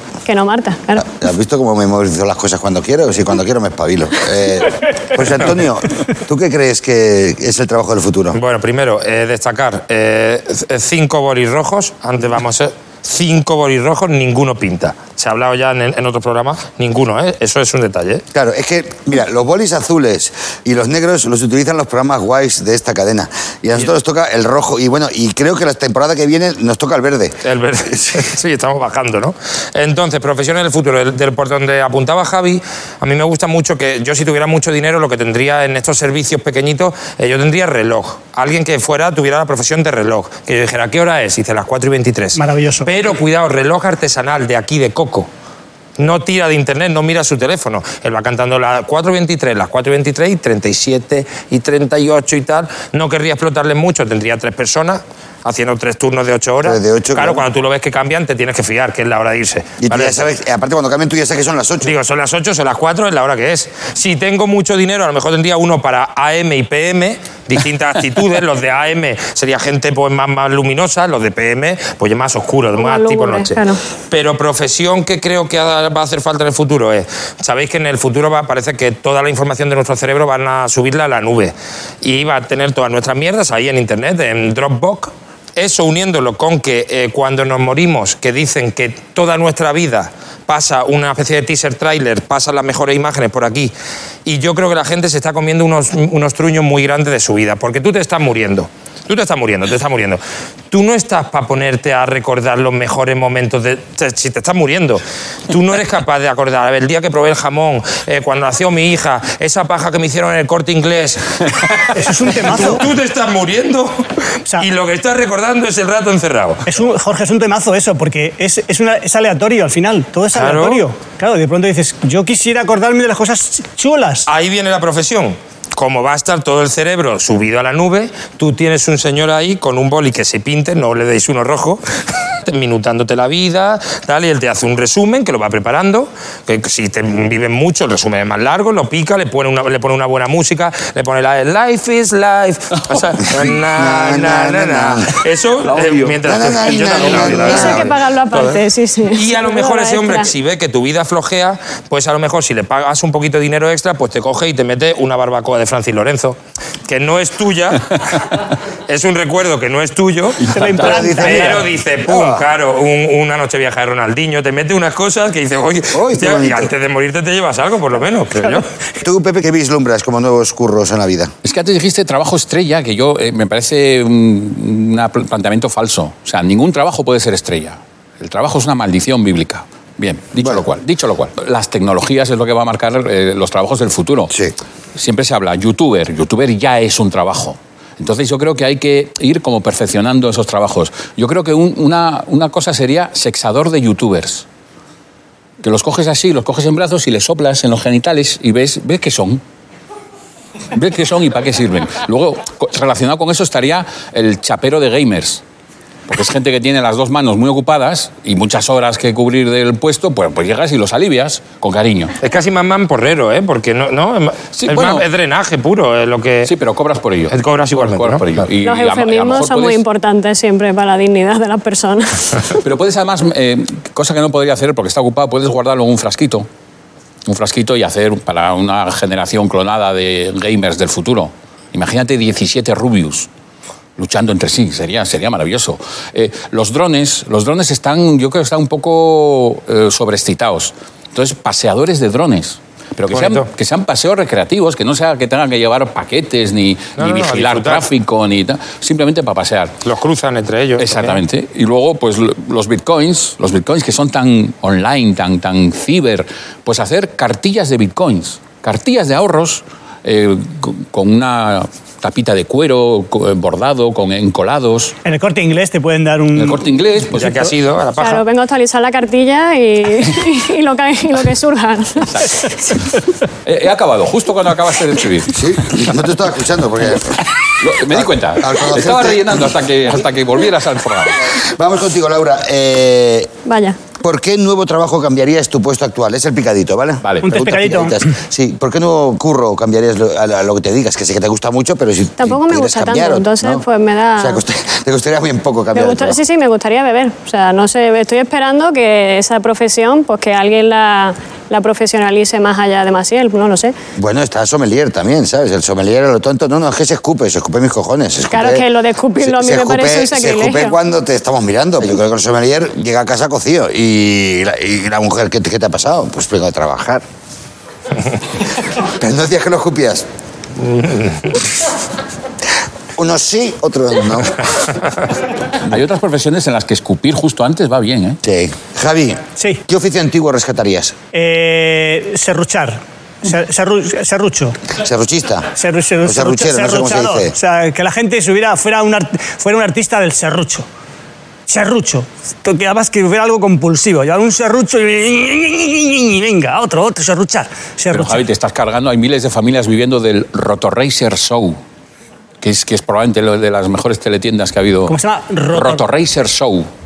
Que no, Marta, claro. ¿Has visto cómo me memorizo las cosas cuando quiero? Si cuando quiero me espabilo. Eh, pues Antonio, ¿tú qué crees que es el trabajo del futuro? Bueno, primero, eh, destacar eh, c- cinco bolis rojos. Antes vamos a ser cinco bolis rojos, ninguno pinta. Se ha hablado ya en, en otros programas, ninguno, ¿eh? Eso es un detalle. ¿eh? Claro, es que, mira, los bolis azules y los negros los utilizan los programas guays de esta cadena. Y a nosotros nos toca el rojo. Y bueno, y creo que la temporada que viene nos toca el verde. El verde. Sí, estamos bajando, ¿no? Entonces, profesiones del futuro, el- del por donde apuntaba Javi, a mí me gusta mucho que yo si tuviera mucho dinero, lo que tendría en estos servicios pequeñitos, eh, yo tendría reloj. Alguien que fuera tuviera la profesión de reloj. Que yo dijera, ¿qué hora es? Y dice, las 4 y 23. Maravilloso. Pero cuidado, reloj artesanal de aquí, de Coco. No tira de internet, no mira su teléfono. Él va cantando las 4.23, las 4.23 y 37 y 38 y tal. No querría explotarle mucho, tendría tres personas haciendo tres turnos de ocho horas. Tres de ocho, claro. claro, cuando tú lo ves que cambian, te tienes que fiar que es la hora de irse. Y tú ¿Vale? ya sabes, aparte cuando cambian tú ya sabes que son las 8. Digo, son las 8, son las 4, es la hora que es. Si tengo mucho dinero, a lo mejor tendría uno para AM y PM, distintas actitudes. Los de AM sería gente pues, más, más luminosa, los de PM, pues ya más oscuros, más, Más tipo lúgubres, noche. claro. Pero profesión que creo que ha- va a hacer falta en el futuro es, sabéis que en el futuro va, parece que toda la información de nuestro cerebro van a subirla a la nube y va a tener todas nuestras mierdas ahí en internet, en Dropbox. Eso uniéndolo con que eh, cuando nos morimos, que dicen que toda nuestra vida pasa una especie de teaser trailer, pasan las mejores imágenes por aquí. Y yo creo que la gente se está comiendo unos, unos truños muy grandes de su vida, porque tú te estás muriendo. Tú te estás muriendo, te estás muriendo. Tú no estás para ponerte a recordar los mejores momentos de. te- si te estás muriendo. Tú no eres capaz de acordar. A ver, el día que probé el jamón, eh, cuando nació mi hija, esa paja que me hicieron en el corte inglés. Eso es un temazo. Tú, tú te estás muriendo sea- y lo que estás recordando es el rato encerrado. Es un, Jorge, es un temazo eso, porque es, es, una- es aleatorio al final, todo es Claro. aleatorio. Claro, de pronto dices, yo quisiera acordarme de las cosas chulas. Ahí viene la profesión. Como va a estar todo el cerebro subido a la nube, tú tienes un señor ahí con un boli que se pinte, no le deis uno rojo, minutándote la vida, tal, y él te hace un resumen que lo va preparando, que si te viven mucho, el resumen es más largo, lo pica, le pone una, le pone una buena música, le pone la de Life is Life, o sea, na, na, na, na. Eso, eh, mientras... Na, na, na, yo también na, la na, odio, na, la Eso hay odio. que pagarlo ¿eh? aparte, sí, sí. Y a lo mejor Hora ese hombre, extra. si ve que tu vida flojea, pues a lo mejor si le pagas un poquito de dinero extra, pues te coge y te mete una barbacoa de Francis Lorenzo, que no es tuya, es un recuerdo que no es tuyo. Te la Pero implanta. dice, mira, Pero dice, Ah. pum, claro, un- una noche viaja de Ronaldinho, te mete unas cosas que dices, oye, Uy, hostia, qué y bonito. antes de morirte te llevas algo, por lo menos, creo yo. Tú, Pepe, ¿qué vislumbras como nuevos curros en la vida? Es que antes dijiste trabajo estrella, que yo eh, me parece un, un pl- planteamiento falso. O sea, ningún trabajo puede ser estrella. El trabajo es una maldición bíblica. Bien, dicho Bueno. lo cual, dicho lo cual. Las tecnologías es lo que va a marcar eh, los trabajos del futuro. Sí. Siempre se habla youtuber, youtuber ya es un trabajo. Entonces yo creo que hay que ir como perfeccionando esos trabajos. Yo creo que un- una, una cosa sería sexador de youtubers. Que los coges así, los coges en brazos y les soplas en los genitales y ves, ves qué son. ¿Ves qué son y para qué sirven? Luego, co- relacionado con eso estaría el chapero de gamers. Porque es gente que tiene las dos manos muy ocupadas y muchas horas que cubrir del puesto, pues, pues llegas y los alivias con cariño. Es casi más man porrero, ¿eh? Porque no, no, es ma- Sí, es, bueno. más- es drenaje puro, es lo que... Sí, pero cobras por ello. Eh, cobras igualmente, Cobras ¿no? por ello. Y Los a- a lo eufemismos mejor son muy puedes- importantes siempre para la dignidad de las personas. Pero puedes además, eh, cosa que no podría hacer porque está ocupado, puedes guardarlo en un frasquito. Un frasquito y hacer para una generación clonada de gamers del futuro. Imagínate 17 Rubius luchando entre sí, sería, sería maravilloso. Eh, los drones, los drones están, yo creo que están un poco eh, sobreexcitados. Entonces, paseadores de drones. Pero que sean, Bonito. que sean paseos recreativos, que no sea que tengan que llevar paquetes ni, No, no, no, ni a vigilar disfrutar. tráfico, ni ta- simplemente para pasear. Los cruzan entre ellos. Exactamente. Y luego, pues lo- los bitcoins, los bitcoins que son tan online, tan, tan ciber, pues hacer cartillas de bitcoins, cartillas de ahorros eh, co- con una tapita de cuero co- eh, bordado, con encolados. En el corte inglés te pueden dar un. En el corte inglés, Pues pues ya que ha sido, a la paja. Claro, vengo a actualizar la cartilla y, y lo, que, y lo que surja. he, he acabado, justo cuando acabaste de escribir. Sí, no te estaba escuchando porque... Lo- me di cuenta. Al conocerte- Estaba rellenando hasta que, hasta que volvieras al programa. Vamos contigo, Laura. Eh, Vaya. ¿Por qué nuevo trabajo cambiarías tu puesto actual? Es el picadito, ¿vale? Vale. Un test Preguntas picadito. picaditas. Sí, ¿por qué nuevo curro cambiarías lo- a, a lo que te digas? Que sé que te gusta mucho, pero si Tampoco me pudieras gusta cambiar tanto, o- entonces, ¿no? pues, me da- O sea, costa- te gustaría bien poco Me cambiar de gusta- trabajo. sí, sí, me gustaría beber. O sea, no sé, estoy esperando que esa profesión, pues que alguien la, la profesionalice más allá de Maciel, no lo sé. Bueno, está sommelier también, ¿sabes? El sommelier a lo tonto. No, no, es que se escupe, se escupe mis cojones. se escupe- Claro que lo de escupirlo a mí se- se me parece un escupe- Se sacrilegio. escupe cuando te estamos mirando. Yo creo que el sommelier llega a casa cocido. Y la, y la mujer, ¿qué te, qué te ha pasado? Pues vengo a trabajar. Pero no decías que lo escupías. Unos sí, otros no. Hay otras profesiones en las que escupir justo antes va bien, ¿eh? Sí. Javi, Sí. ¿qué oficio antiguo rescatarías? Eh, serruchar. Ser- serru- serrucho. ¿Serruchista? Serru- O serru- serruchero, no sé cómo se serruchador. dice. O sea, que la gente subiera, fuera, un art- fuera un artista del serrucho. Serrucho. Tú Que además que hubiera algo compulsivo. Llevar un serrucho y venga, otro, otro, serruchar. Pero serruchar. Javi, te estás cargando. Hay miles de familias viviendo del Rotoracer Show, que es, que es probablemente lo de las mejores teletiendas que ha habido. ¿Cómo se llama? Roto- Rotoracer Show.